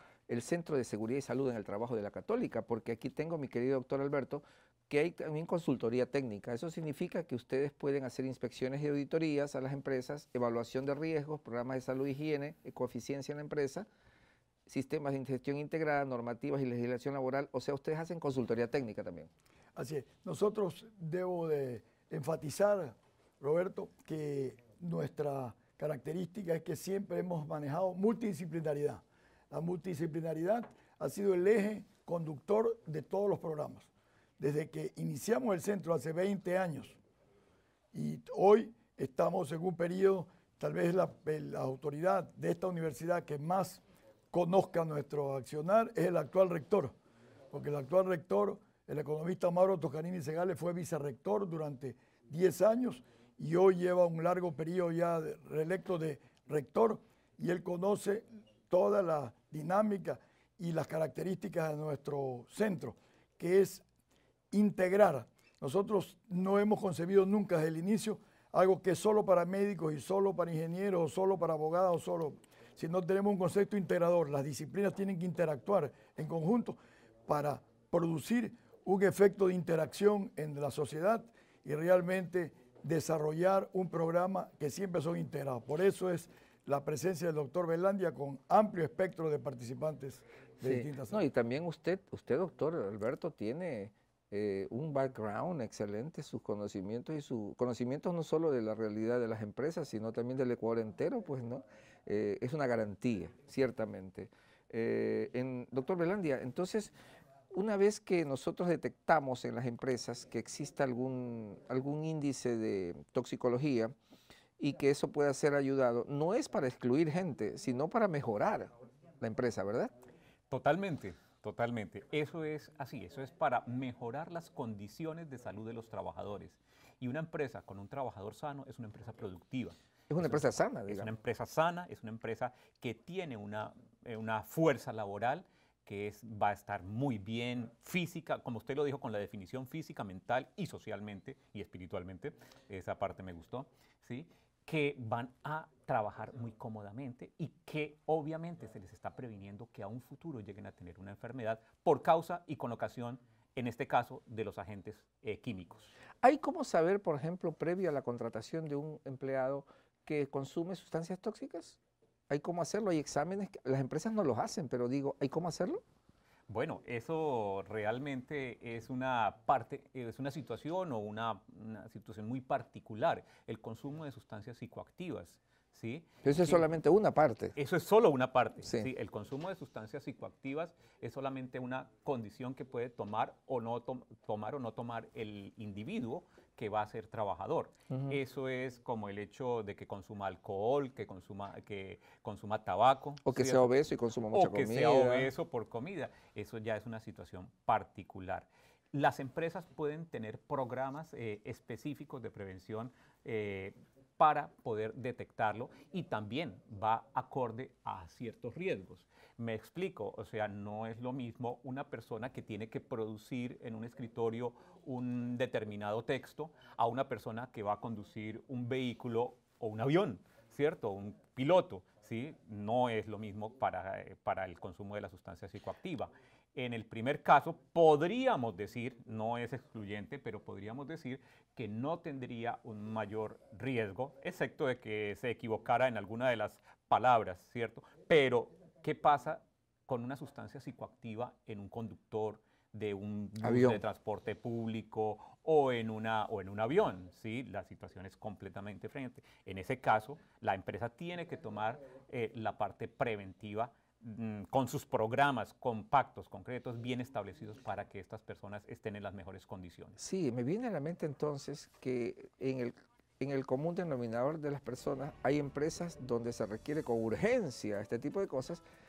el centro de Seguridad y Salud en el Trabajo de la Católica, porque aquí tengo, mi querido doctor Alberto, que hay también consultoría técnica. Eso significa que ustedes pueden hacer inspecciones y auditorías a las empresas, evaluación de riesgos, programas de salud y higiene, coeficiencia en la empresa, sistemas de gestión integrada, normativas y legislación laboral. O sea, ustedes hacen consultoría técnica también. Así es. Nosotros debo de enfatizar, Roberto, que nuestra característica es que siempre hemos manejado multidisciplinaridad. La multidisciplinaridad ha sido el eje conductor de todos los programas. Desde que iniciamos el centro hace 20 años y hoy estamos en un periodo, tal vez la, la autoridad de esta universidad que más conozca nuestro accionar es el actual rector, porque el actual rector el economista Mauro Toscanini Segales fue vicerrector durante 10 años y hoy lleva un largo periodo ya de reelecto de rector y él conoce toda la dinámica y las características de nuestro centro, que es integrar. Nosotros no hemos concebido nunca desde el inicio algo que es solo para médicos y solo para ingenieros o solo para abogados, solo, sino tenemos un concepto integrador. Las disciplinas tienen que interactuar en conjunto para producir un efecto de interacción en la sociedad y realmente desarrollar un programa que siempre son integrados. Por eso es la presencia del doctor Belandia con amplio espectro de participantes de distintas No, y también usted, usted, doctor Alberto, tiene eh, un background excelente, sus conocimientos y sus conocimientos no solo de la realidad de las empresas, sino también del Ecuador entero, pues, ¿no? Eh, es una garantía, ciertamente. Eh, en, doctor Belandia, entonces, una vez que nosotros detectamos en las empresas que existe algún, algún índice de toxicología y que eso pueda ser ayudado, no es para excluir gente, sino para mejorar la empresa, ¿verdad? Totalmente, totalmente. Eso es así, eso es para mejorar las condiciones de salud de los trabajadores. Y una empresa con un trabajador sano es una empresa productiva. Es una empresa sana, digamos. Es una empresa sana, es una empresa que tiene una, eh, una fuerza laboral que es, va a estar muy bien física, como usted lo dijo, con la definición física, mental y socialmente y espiritualmente, esa parte me gustó, ¿sí? que van a trabajar muy cómodamente y que obviamente se les está previniendo que a un futuro lleguen a tener una enfermedad por causa y con ocasión, en este caso, de los agentes eh, químicos. ¿Hay cómo saber, por ejemplo, previo a la contratación de un empleado que consume sustancias tóxicas? Hay cómo hacerlo, hay exámenes, las empresas no los hacen, pero digo, ¿hay cómo hacerlo? Bueno, eso realmente es una parte, es una situación o una, situación muy particular, el consumo de sustancias psicoactivas. ¿sí? Eso es solamente una parte. Eso es solo una parte. Sí. El consumo de sustancias psicoactivas es solamente una condición que puede tomar o no tomar o no tomar el individuo que va a ser trabajador. Eso es como el hecho de que consuma alcohol, que consuma, que consuma tabaco. O que sea obeso y consuma mucha comida. O que sea obeso por comida. Eso ya es una situación particular. Las empresas pueden tener programas eh, específicos de prevención eh, para poder detectarlo y también va acorde a ciertos riesgos. Me explico, o sea, no es lo mismo una persona que tiene que producir en un escritorio un determinado texto a una persona que va a conducir un vehículo o un avión, ¿cierto? Un piloto, No es lo mismo para, eh, para el consumo de la sustancia psicoactiva. En el primer caso, podríamos decir, no es excluyente, pero podríamos decir que no tendría un mayor riesgo, excepto de que se equivocara en alguna de las palabras, ¿cierto? Pero ¿Qué pasa con una sustancia psicoactiva en un conductor de un avión de transporte público o en, una, o en un avión? ¿sí? La situación es completamente diferente. En ese caso, la empresa tiene que tomar eh, la parte preventiva mm, con sus programas compactos, concretos, bien establecidos para que estas personas estén en las mejores condiciones. Sí, me viene a la mente entonces que en el en el común denominador de las personas hay empresas donde se requiere con urgencia este tipo de cosas